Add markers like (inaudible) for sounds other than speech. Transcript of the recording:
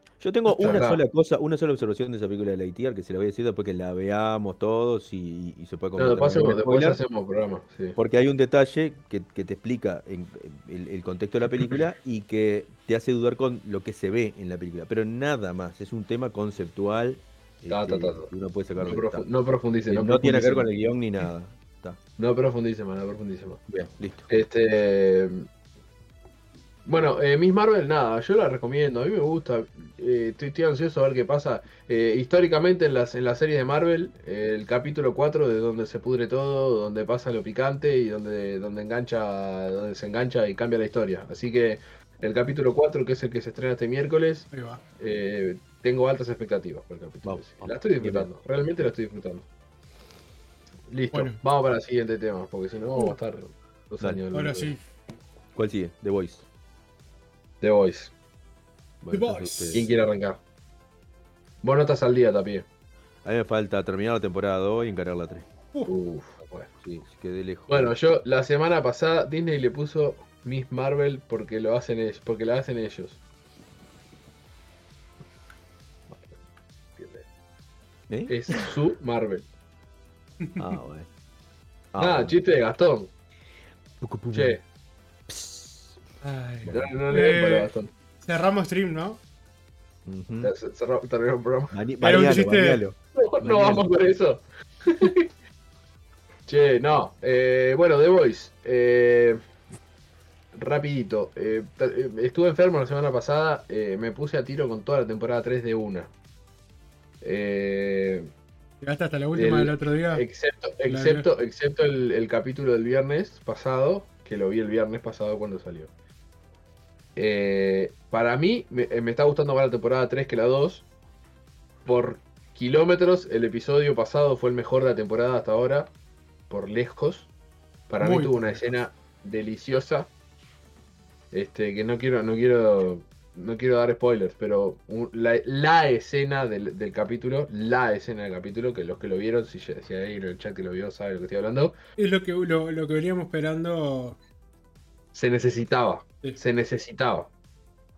Yo tengo una sola cosa, una sola observación de esa película de Lightyear que se la voy a decir después que la veamos todos y, y se puede No, comentar. hacemos, en después hacemos programa. Sí. Porque hay un detalle que, que te explica en- el, el contexto de la película (laughs) y que te hace dudar con lo que se ve en la película. Pero nada más, es un tema conceptual Ta, este, ta, ta, ta. uno puede sacar No, profu- no profundice, no, no tiene que ver con el guion ni nada. (laughs) No profundice más, no profundice más. Bien, listo. Este. Bueno, eh, Miss Marvel, nada, yo la recomiendo, a mí me gusta, eh, estoy, estoy ansioso a ver qué pasa. Eh, históricamente en las, en las series de Marvel, eh, el capítulo 4 de donde se pudre todo, donde pasa lo picante y donde, donde engancha, donde se engancha y cambia la historia. Así que el capítulo 4, que es el que se estrena este miércoles, eh, tengo altas expectativas por el capítulo. Vamos, ese. vamos. La estoy disfrutando, realmente la estoy disfrutando. Listo, Bueno. vamos para el siguiente tema, porque si no vamos a estar dos años. Ahora sí. ¿Cuál sigue? The Voice. The Voice. Bueno, The Voice. ¿Quién quiere arrancar? Vos no estás al día, Tapie. A mí me falta terminar la temporada 2 y encarar la 3. Uf, bueno. Sí, quedé lejos. Bueno, yo la semana pasada Disney le puso Miss Marvel porque lo hacen ellos, porque la hacen ellos. ¿Eh? Es su Marvel. Ah, bueno. Ah, Nada, bueno. chiste de Gastón. Che, Ay. no, no Eh. Cerramos stream, ¿no? Terminó el programa. No, vamos con eso. (laughs) che, no. eh, bueno, The Voice. eh, rapidito. eh, eh, estuve enfermo la semana pasada. eh, me puse a tiro con toda la temporada 3 de una. Eh, Llegaste hasta la última El- del otro día. excepto excepto, excepto el, el capítulo del viernes pasado, que lo vi el viernes pasado cuando salió. Eh, para mí, me, eh, me está gustando más la temporada 3 que la 2. Por kilómetros, el episodio pasado fue el mejor de la temporada hasta ahora. Por lejos. Para mí tuvo una escena deliciosa. Este, que no quiero, no quiero. No quiero dar spoilers, pero un- la, la escena del, del capítulo, la escena del capítulo, que los que lo vieron, si, si hay en el chat que lo vio, sabe de lo que estoy hablando, Es lo que, lo, lo que veníamos esperando. se necesitaba. Sí. Se necesitaba.